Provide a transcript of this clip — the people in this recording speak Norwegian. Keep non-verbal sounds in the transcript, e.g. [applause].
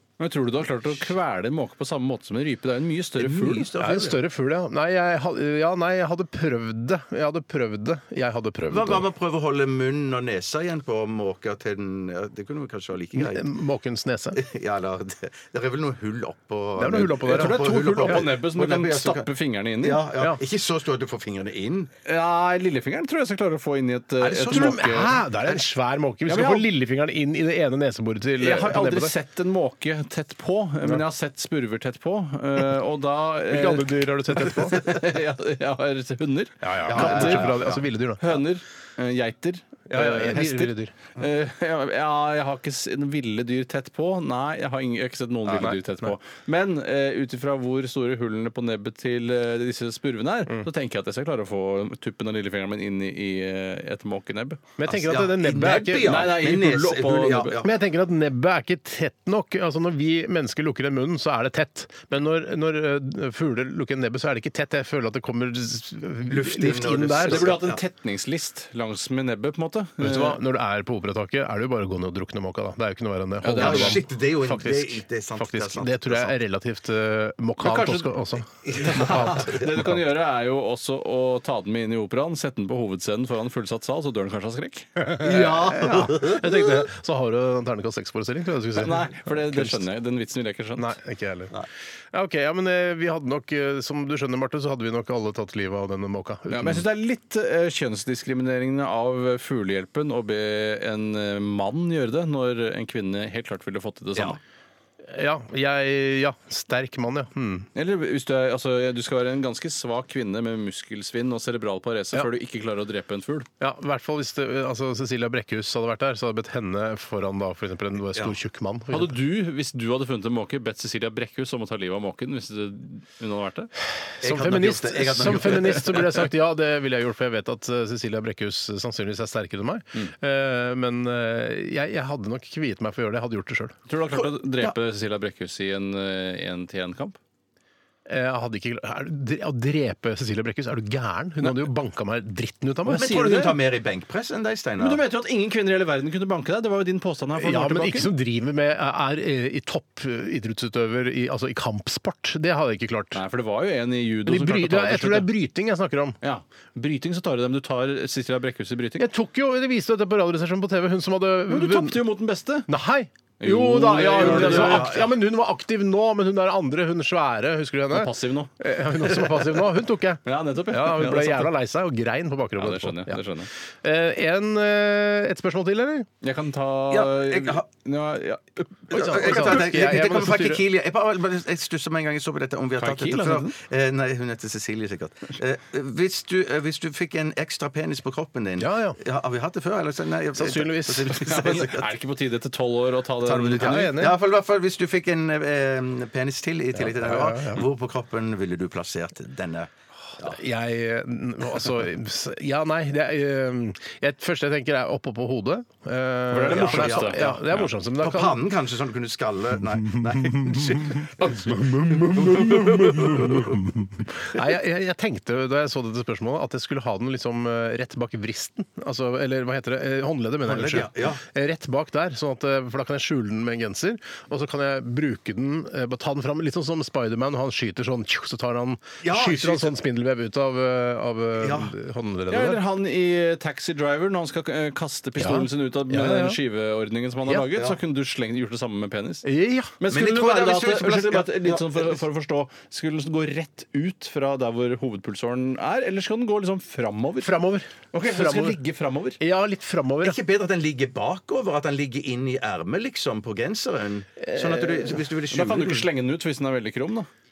Men Tror du du har klart å kvele en måke på samme måte som en rype? Det er jo en mye større fugl. Mye Det større er en større fugl, ja. Nei, jeg, had- ja. nei, jeg hadde prøvd det. Jeg hadde prøvd det. Jeg hadde prøvd Hva hva det. med å prøve å holde munnen og nesa igjen på måker til den ja, Det kunne vi kanskje være like greit. Eh, Måkens nese. Ja, eller, det, det er vel noe hull oppå er noe hull oppå der, Jeg tror det er ja. To to hull oppå oppå nebbet som du kan nebbet, ja, så stappe fingrene inn i. ja, ja. Ja. Ikke så stort at du får fingrene inn. Nei, lillefingeren tror jeg skal klare å få inn i et, det et så Tror du- måke... Hæ? Det er en svær måke. Vi Ja, skal men få jeg- lillefingeren inn i det ene neseboret til Jeg har til nebbet aldri der. sett en måke tett på, eh, men jeg har sett spurver tett på. eh, Og da [laughs] eh, Hvilke andre dyr har du sett etterpå? [laughs] jeg, jeg har sett hunder. Katter, altså ville dyr, da. Høner, eh, geiter, Ja, ja, eh, ville- ville hester. dyr. Eh, ja, ja, jeg har ikke s- ville dyr tett på. Nei, jeg har, ingen, jeg har ikke sett noen ville dyr tett på. Men uh, ut ifra hvor store hullene på nebbet til eh, disse spurvene er, så tenker jeg at jeg skal klare å få tuppen av lillefingeren min inn i, i eh, et måkenebb. Men jeg tenker Ja, at det i nebbet er ikke ja. Nei, nei, i Med hullet nese- oppå hull, ja, nebbet. ja. Men jeg tenker at nebbet er ikke tett nok. Altså Når vi mennesker lukker den munnen, så er det tett. Men når, når eh, fugler lukker nebbet, så er det ikke tett. Jeg føler at det kommer s- luft inn, og luft. der. Det burde hatt Ja. en tetningslist langs med nebbet, på en måte. Vet du hva? Når du er på operataket, er det jo bare å gå ned og drukne måka, da. Det er jo ikke noe verre enn det. Hold det er- deg Ja, til vann. shit, det er jo en, Faktisk. Det, det er sant, Faktisk. Det, er sant, Det tror jeg er relativt uh, mokant Men kanskje- [laughs] også. Mokant. Eh, Det du kan gjøre, er jo også å ta den med inn i operaen, sette den på hovedscenen foran fullsatt sal, så dør den kanskje av [laughs] skrekk. Ja. Jeg tenkte, så har du en ternekast seks-forestilling, tror jeg du skulle si. Nei, for det, det skjønner jeg. Den vitsen ville jeg ikke skjønt. Nei, ikke jeg heller. Ja, ok, ja, men eh, vi hadde nok, eh, Som du skjønner, Marte, så hadde vi nok alle tatt livet av denne måka. Ja, men jeg syns det er litt eh, kjønnsdiskriminerende av eh, Fuglehjelpen å be en eh, mann gjøre det, når en kvinne helt klart ville fått til det samme. Ja, jeg, ja, sterk mann, ja. Hmm. Eller hvis du, er, altså, du skal være en ganske svak kvinne med muskelsvinn og cerebral parese før du ikke klarer å drepe en fugl. Ja, i hvert fall hvis det, altså, Cecilia Brekkhus hadde vært der, så hadde det blitt henne foran da, for eksempel, en stor, tjukk mann. for Hadde eksempel. du, hvis du hadde funnet en måke, bedt Cecilia Brekkhus om å ta livet av måken? hvis det, hun hadde vært det? Som hadde nok feminist, gjort det. Jeg hadde nok som gjort det. feminist så ville jeg sagt [laughs] ja, det ville jeg gjort, for jeg vet at eh, Cecilia Brekkhus sannsynligvis er sterkere enn meg. Mm. Eh, men eh, jeg, jeg hadde nok kviet meg for å gjøre det. Jeg hadde gjort det sjøl. eh, Tror du du har klart å drepe Cecilia Brekkhus i en én-til-én-kamp? Eh, Jeg hadde ikke, er du, dre- å drepe Cecilie Brekkhus, er du gæren? Hun hadde jo banka meg dritten ut av meg. Men tror du hun tar mer i benkpress enn deg, Steinar? Men du mente jo at ingen kvinner i hele verden kunne banke deg? Det var jo din påstand her. for noen Ja, år men tilbake. ikke som driver med er eh, i toppidrettsutøver, i, altså i kampsport. Det hadde jeg ikke klart. Nei, for det var jo en i judo Men de som bry, klarte å ta jeg til tror det slutt, er bryting jeg snakker om. da. ja. Bryting, så tar du dem. Du tar Sissela Brekkhus i bryting. Jeg tok jo, De viste dette på radioresepsjonen på TV. Hun som hadde Men du tapte jo mot den beste! Nei! Jo Jo, da, ja, det hun, gjør det, som var ja, aktiv, ja, men hun var aktiv nå, men hun der andre, hun svære, husker du henne? Passiv nå. Eh, Hun også var passiv nå. Hun tok jeg. Ja, nettopp, ja. Ja, Hun Ja, det er ble sant, jævla lei seg og grein på Ja, bakrommet. det skjønner jeg. etterpå. Det skjønner jeg. Ja. Eh, en, eh, et spørsmål til, eller? jeg kan ta Ja, jeg har- ja, ja. Oi, sant, Jeg kan oi, sant. ta det. Jeg- jeg Dette må kommer fra styre. Kikil. ja. Jeg, bare- bare- jeg stusser med en gang jeg så på dette, om vi har tatt Kikil, dette altså? før. Eh, Nei, hun heter Cecilie, sikkert. Eh, Hvis du, eh, hvis du fikk en ekstra penis på kroppen din Ja, ja. Har vi hatt det før? Eller? så- Nei, jeg- Sannsynligvis. [laughs] Ja, men er det ikke på tide etter tolv år å ta det? Tar du det Ja, til? jeg er enig. Ja, for i hvert fall hvis du fikk en eh, penis til i tillegg til den du har, hvor på kroppen ville du plassert denne? Jeg eh, n- Altså s- Ja, nei. Det er, eh, jeg, første jeg tenker, er oppå på hodet. Eh, det er det ja, morsomste. Ja, ja, det er morsomst. Men da På kan- pannen kanskje, sånn at du kunne skalle Nei. nei. [laughs] Nei, jeg, jeg, jeg tenkte da jeg så dette spørsmålet, at jeg skulle ha den liksom eh, rett bak vristen. Altså, eller hva heter det? Eh, Håndleddet, mener jeg. Håndleddet, unnskyld. ja, Eh, Rett bak der, sånn at, eh, for da kan jeg skjule den med en genser. Og så kan jeg bruke den, eh, bare ta den fram, litt sånn som Spiderman. når Han skyter sånn, tjo, så tar han, Ja, skyter han skyter. sånn spindelvev ut av, eh, av eh, Ja. håndleddet. Ja, eller der. han i Taxi Driver, når han skal eh, kaste pistolen Ja. sin ut av Ja, ja, ja. den skyveordningen som han har Ja, laget, ja. så kunne du slengt, gjort det samme med penis. Ja. Men Men skulle jeg det tror være det er da hvis at du ikke unnskyld, plass- bare litt ja, sånn for, ja. for å forstå Skulle den gå rett ut fra der hvor hovedpulsåren er, eller skal den gå liksom framover? Framover. Ok, så den skal Framover. ligge framover. Ja, litt Er framover. det ikke bedre at den ligger bakover? At den ligger inn i ermet, liksom, på genseren? Sånn at du, hvis du Da ville skjule kan du den ikke slenge den ut hvis den er veldig krum, da.